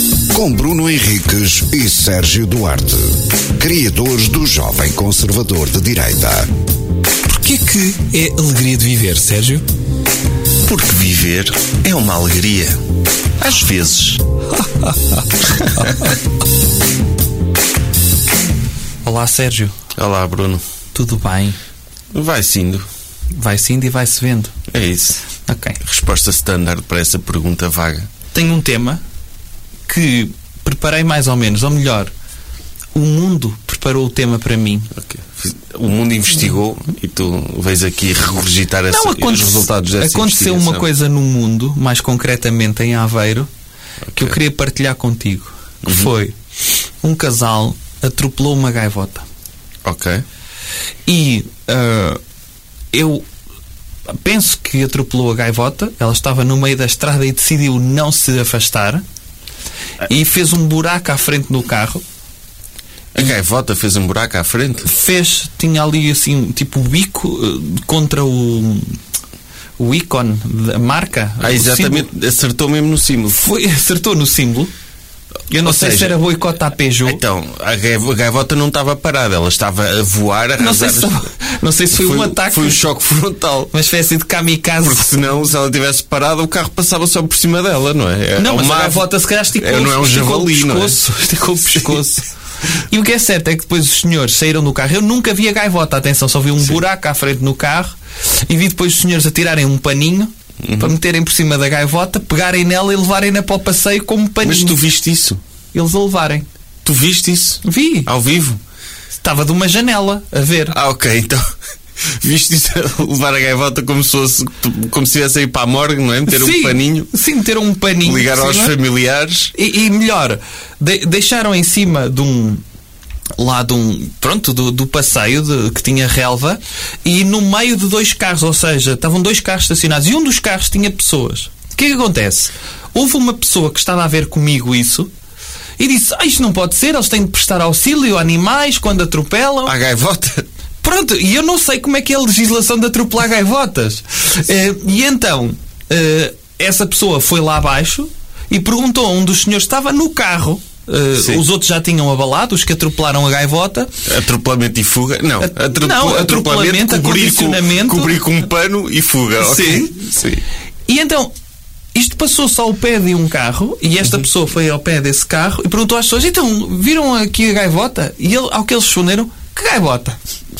Com Bruno Henriques e Sérgio Duarte, criadores do Jovem Conservador de Direita. Porquê que é alegria de viver, Sérgio? Porque viver é uma alegria. Às vezes. Olá, Sérgio. Olá, Bruno. Tudo bem? Vai sendo. Vai se indo e vai-se vendo. É isso. Ok. Resposta standard para essa pergunta vaga. Tenho um tema que preparei mais ou menos, ou melhor, o mundo preparou o tema para mim. Ok. O mundo investigou e tu vens aqui regurgitar essa, os aconte- resultados dessa aconteceu investigação. uma coisa no mundo, mais concretamente em Aveiro, que eu Ok. Uhum. queria partilhar contigo. Que foi um casal atropelou uma gaivota. Ok. E ah, eu penso que atropelou a gaivota. Ela estava no meio da estrada e decidiu não se afastar. E fez um buraco à frente do carro. A gaivota fez um buraco à frente. Fez, tinha ali assim, tipo o bico ah, contra o, o ícone da marca. Ah, o exatamente. símbolo. Acertou mesmo no símbolo. Foi, acertou no símbolo. Eu não Ou sei se seja, era boicote à Peugeot. Então, a gaiv- a gaivota não estava parada, ela estava a voar, a não, arrasar sei se, as- não sei se foi, um ataque, Foi um choque frontal. uma espécie de kamikaze. Porque senão, se ela tivesse parada, o carro passava só por cima dela, não é? É Não, mas uma a ave- gaivota se calhar esticou, É, não é um esticou javali, o não é? pescoço. Esticou o pescoço. E o que é certo é que depois os senhores saíram do carro. Eu nunca vi a gaivota, atenção, só vi um buraco à frente no carro e vi depois os senhores atirarem um paninho Uhum. para meterem por cima da gaivota, pegarem nela e levarem-na para o passeio como paninho. Mas tu viste isso? Eles a levarem. Tu viste isso? Vi. Ao vivo? Estava de uma janela a ver. Ah, ok, então. Viste isso a levar a gaivota como se fosse. como se estivesse a ir para a morgue, não é? Meter sim, um paninho, Sim, meteram um paninho. ligar por aos cima. familiares. E, e melhor, de- deixaram em cima de um. Lá de um. Pronto, do, do passeio de- que tinha relva e no meio de dois carros, ou seja, estavam dois carros estacionados e um dos carros tinha pessoas. O que é que acontece? Houve uma pessoa que estava a ver comigo isso e disse: Ah, isto não pode ser, eles têm de prestar auxílio a animais quando atropelam. À gaivota. Pronto, e eu não sei como é que é a legislação de atropelar gaivotas. Eh, e então, eh, essa pessoa foi lá abaixo e perguntou a um dos senhores que estava no carro. Eh, Sim. os outros já tinham abalado, os que atropelaram a gaivota. Atropelamento e fuga? Não. At- não, atropelamento, cobrir com- acondicionamento. Cobrir com um pano e fuga. ok? Sim. Sim. E então, isto passou-se ao pé de um carro, e esta pessoa foi ao pé desse carro e perguntou às pessoas: então, viram aqui a gaivota? E ele, ao que eles responderam: que gaivota?